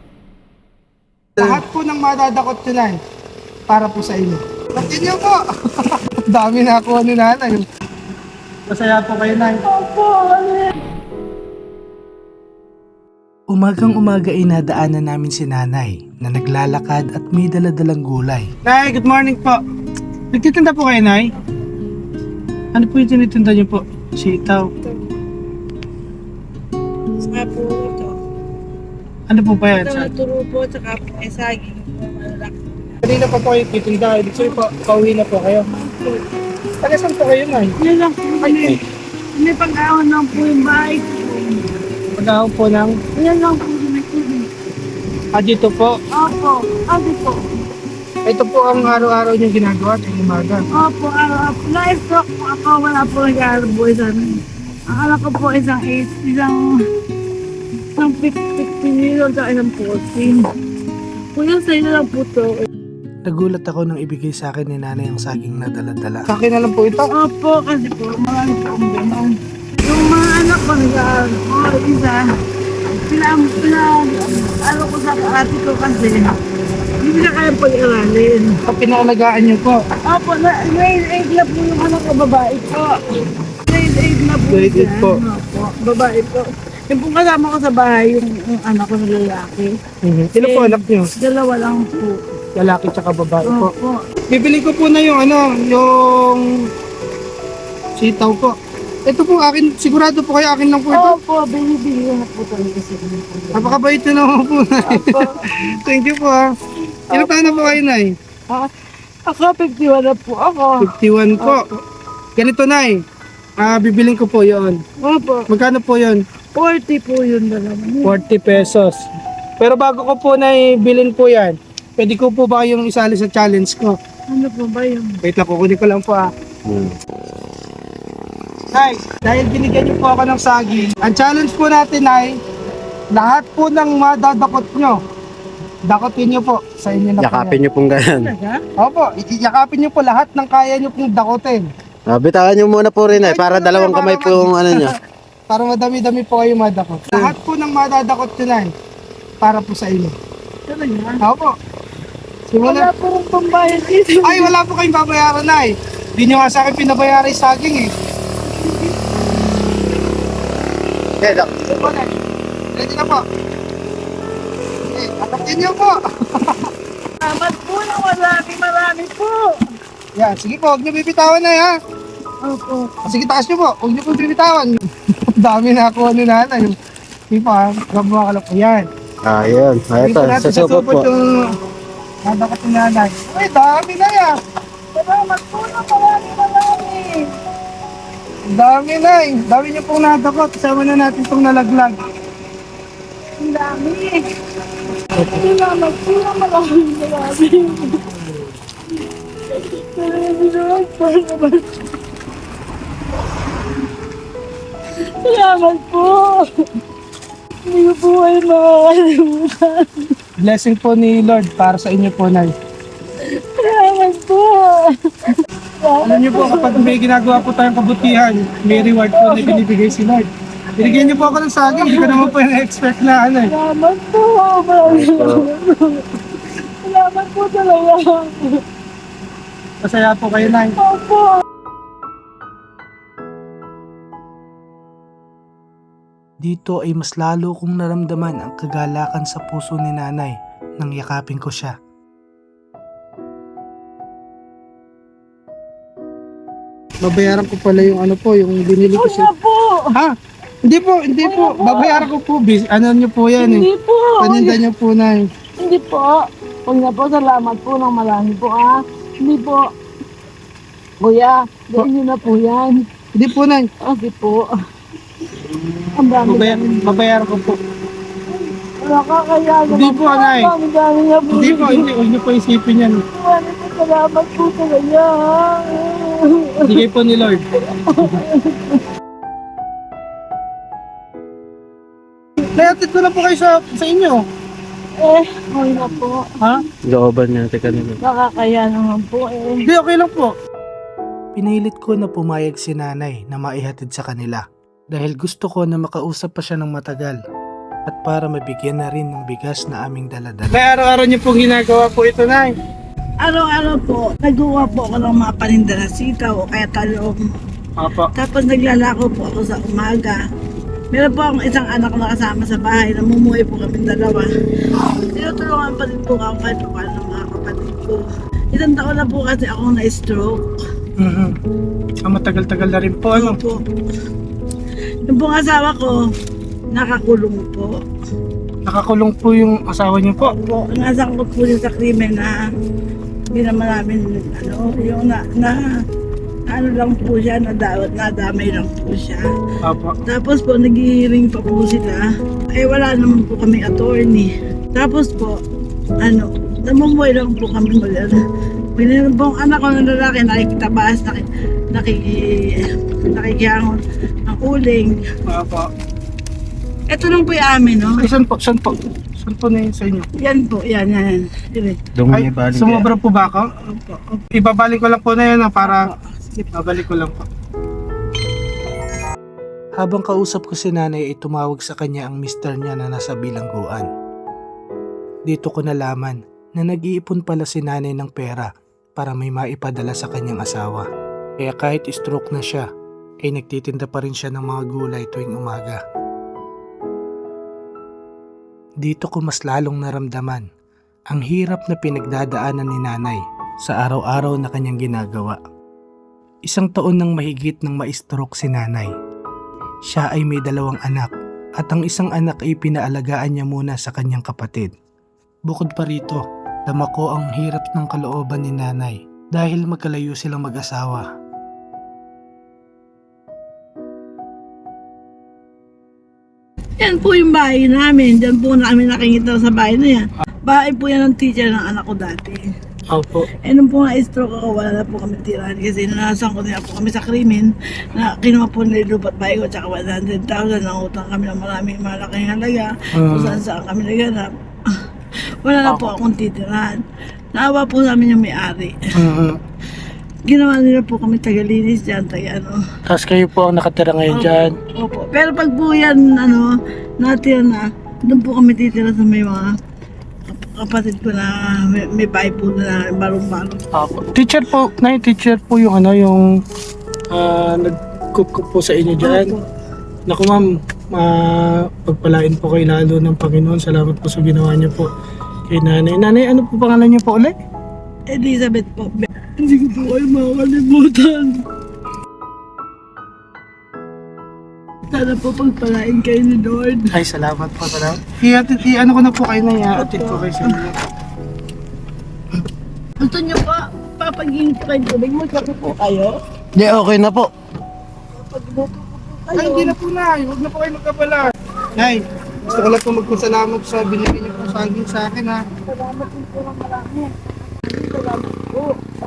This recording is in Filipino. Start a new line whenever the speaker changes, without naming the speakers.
Lahat po ng madadakot nyo para po sa inyo. Continue po! Dami na ako ni nanay. Masaya po kayo, nay.
Opo, ano yan?
Umagang umaga ay nadaanan namin si nanay na naglalakad at may daladalang gulay.
Nay, good morning po. Nagtitinda po kayo, nay? Ano po yung tinitinda niyo po? Sitaw.
Saka po.
Ano po ba yan?
Ito na turo po, tsaka eh, saging.
Kanina pa po kayo titinda. Ibig sabihin po, pauwi na po kayo. Taga saan po kayo, nay?
Yan lang po kami. May pag-ahon lang po yung bahay ko.
Pag-ahon po ng...
Yan lang po yung tubig.
Ah, dito po.
Opo, abi po.
Ito po ang araw-araw niyong ginagawa sa umaga.
Opo, araw po. Na-stroke po ako, wala po nag-aarbo sa amin. Ang alam ko po isang 8, isang isang 50 million sa isang 14. Kuya, sa inyo lang po to.
Nagulat ako nang ibigay sa akin ni nanay ang saging na daladala.
Sa akin na lang po ito.
Opo, kasi po, marami po ang ganon. Yung mga anak ko nag-aaral po, isa, pinam, pinam, ano ko sa ate ko kasi, hindi na kaya po i-aralin.
Pag pinaalagaan niyo po.
Opo, na, grade 8 na po yung anak ko, babae po. Grade 8 na po.
Grade eight
siya.
po.
Opo, babae po. Yung pong kasama ko sa bahay, yung, yung anak ko na lalaki.
Sino po anak niyo?
Dalawa lang po.
Lalaki tsaka babae po.
Opo.
Bibili ko po na yung ano, yung sitaw po. Ito po akin, sigurado po kayo akin lang po ito.
Opo, binibili ko na po talaga sa inyo.
Napakabait nyo naman po na.
Opo.
Thank you po ha. Ilang taon na po kayo na
Ah, ako, 51 na po ako.
51 po. Ganito na Ah, bibiling ko po yon.
Opo,
Magkano po yon?
40 po yun na naman.
40 pesos. Pero bago ko po na bilin po yan, pwede ko po ba kayong isali sa challenge ko?
Ano po ba yun?
Wait lang, kukunin ko lang po ah. Nay, dahil binigyan niyo po ako ng saging, ang challenge po natin ay lahat po ng madadakot nyo, dakotin niyo po sa inyo na po
Yakapin
yan.
niyo pong ganyan.
Talaga?
Opo, yakapin niyo po lahat ng kaya niyo pong dakotin.
Ah, bitawan niyo muna po rin eh, para dalawang kamay po yung ano niyo.
Para madami-dami po kayo madakot. Lahat po ng madadakot nyo na para po sa inyo.
Talaga?
Opo.
Wala
Simula.
po rin pambayad dito.
Ay, wala po kayong babayaran na eh. Hindi nyo nga sa akin pinabayaran yung saging eh.
Eh, dak-
Ready na po. Eh, atakin niyo po.
Salamat po na marami marami po.
Yan, sige po, huwag niyo bibitawan na ha.
Opo.
Sige, taas niyo po. Huwag niyo po bibitawan. Dami na ako ano nanay. Sige po ha, gagawa ka lang po yan.
Ah, yun. Ah, ito,
Dito natin
sa supot po.
yung nadakot ni nanay. Ay, dami na yan.
Salamat po na marami marami.
Dami na eh. Dami niyo pong nadakot. Kasama na natin itong nalaglag.
Ang dami. Salamat po na marami marami. Salamat po naman. Salamat po. Hindi ko po kayo makakalimutan.
Blessing po ni Lord para sa inyo po, Nay.
Salamat po.
Alam niyo po, kapag may ginagawa po tayong kabutihan, may reward po na binibigay si Lord. Binigyan niyo po ako ng saging, hindi ko naman po na-expect na ano eh.
Salamat po. Maraming salamat po. Salamat po talaga.
Masaya po kayo, Nay.
Opo.
Dito ay mas lalo kong naramdaman ang kagalakan sa puso ni nanay nang yakapin ko siya.
Babayaran ko pala yung ano po, yung binili ko siya.
Wala po.
Ha? Hindi po, hindi po. Babayaran ko po. Bis, ano niyo po yan eh.
Hindi po.
Paninda niyo po, Nay.
Hindi po. Huwag na po. Salamat po ng marami po ah. Hindi po. Kuya, gawin niyo na po yan.
Hindi po, Nay.
Okay po. Ang dami.
Babayaran, babayaran ko po.
Wala ka kaya.
Hindi po, Nay.
Ang dami na po.
Hindi po, hindi. Huwag niyo po isipin yan.
Marami po. Salamat po talaga.
Bigay po ni Lord. Nayatid ko na po kayo sa, sa inyo.
Eh, huwag na po.
Ha?
Looban niya, teka nila.
Nakakaya naman po eh.
Hindi, okay lang po.
Pinilit ko na pumayag si nanay na maihatid sa kanila dahil gusto ko na makausap pa siya ng matagal. at para mabigyan na rin ng bigas na aming daladala.
Nay, araw-araw niyo pong ginagawa po ito, Nay.
Araw-araw po, nagawa po ako ng mga paninda na sitaw o kaya talong.
Opo.
Tapos naglalako po ako sa umaga. Meron po akong isang anak na kasama sa bahay, namumuhay po kami dalawa. Tinutulungan pa din po ako kahit pa paano ng mga kapatid ko. Isang taon na po kasi ako na-stroke.
Mhm. Ah, matagal-tagal na rin po, ano?
po. Yung pong asawa ko, nakakulong po.
Nakakulong po yung asawa niyo po.
po, nasangkot po siya sa krimen na hindi naman namin, ano, yung na, na, ano lang po siya, nadawat, nadamay lang po siya.
Opo.
Tapos po, nag-hearing pa po sila. Eh, wala naman po kami attorney. Tapos po, ano, namumuhay lang po kami muli. Pinili po ang anak ko ng lalaki, nakikitabaas, naki, nakiki, nakikihangon ng uling.
Opo.
Ito lang po yung amin, no?
Ay, saan po? Saan po? Saan po na yun sa inyo?
Yan po, yan, yan. Yan.
Ay, sumobra po ba ako?
Opo, opo.
Ibabalik ko lang po na yun, ah, para babalik ko lang po.
Habang kausap ko si nanay ay tumawag sa kanya ang mister niya na nasa bilangguan. Dito ko nalaman na nag-iipon pala si nanay ng pera para may maipadala sa kanyang asawa. Kaya kahit stroke na siya, ay nagtitinda pa rin siya ng mga gulay tuwing umaga. Dito ko mas lalong naramdaman ang hirap na pinagdadaanan ni nanay sa araw-araw na kanyang ginagawa. Isang taon nang mahigit ng ma-stroke si nanay. Siya ay may dalawang anak at ang isang anak ay pinaalagaan niya muna sa kanyang kapatid. Bukod pa rito, dama ko ang hirap ng kalooban ni nanay dahil magkalayo silang mag-asawa.
Yan po yung bahay namin. Diyan po namin nakikita sa bahay na yan. Bahay po yan ng teacher ng anak ko dati.
Opo.
Eh nung po na-stroke ako, wala na po kami tirahan kasi nanasan ko din po kami sa krimen na kinuha po nila lupat bahay ko tsaka 100,000 na utang kami ng maraming malaking halaga kung saan saan kami naganap. Wala na po akong titirahan. Naawa po namin yung may-ari.
Mhm.
Ginawa nila po kami tagalinis dyan, taga ano.
Tapos kayo po ang nakatira ngayon dyan.
Opo. Pero pag po yan, ano, natira na, doon po kami titira sa may mga kap- kapatid ko na may, may bahay po na barong-barong.
Opo. Teacher po, na teacher po yung ano, yung ah, nag-cook po sa inyo dyan.
Opo.
Naku ma'am, ah, pagpalain po kayo lalo ng Panginoon. Salamat po sa ginawa niyo po kay nanay. Nanay, ano po pangalan niyo po ulit?
Elizabeth po. Hindi ko po kayo makakalimutan. Sana po pagpalain kayo ni Lord.
Ay, salamat po. Salamat. I-atid, i-ano ko na po kayo na i-atid ko kayo sa inyo.
Gusto niyo po, papaging po kayo tubig, magkape po kayo.
Hindi, okay na po.
Pagluto po po
Ay, hindi na po na. Huwag na po kayo magkabala. Nay, gusto ko lang po magpasalamat sa binigay niyo po sa akin sa akin ha.
Salamat po po ng marami. Salamat po.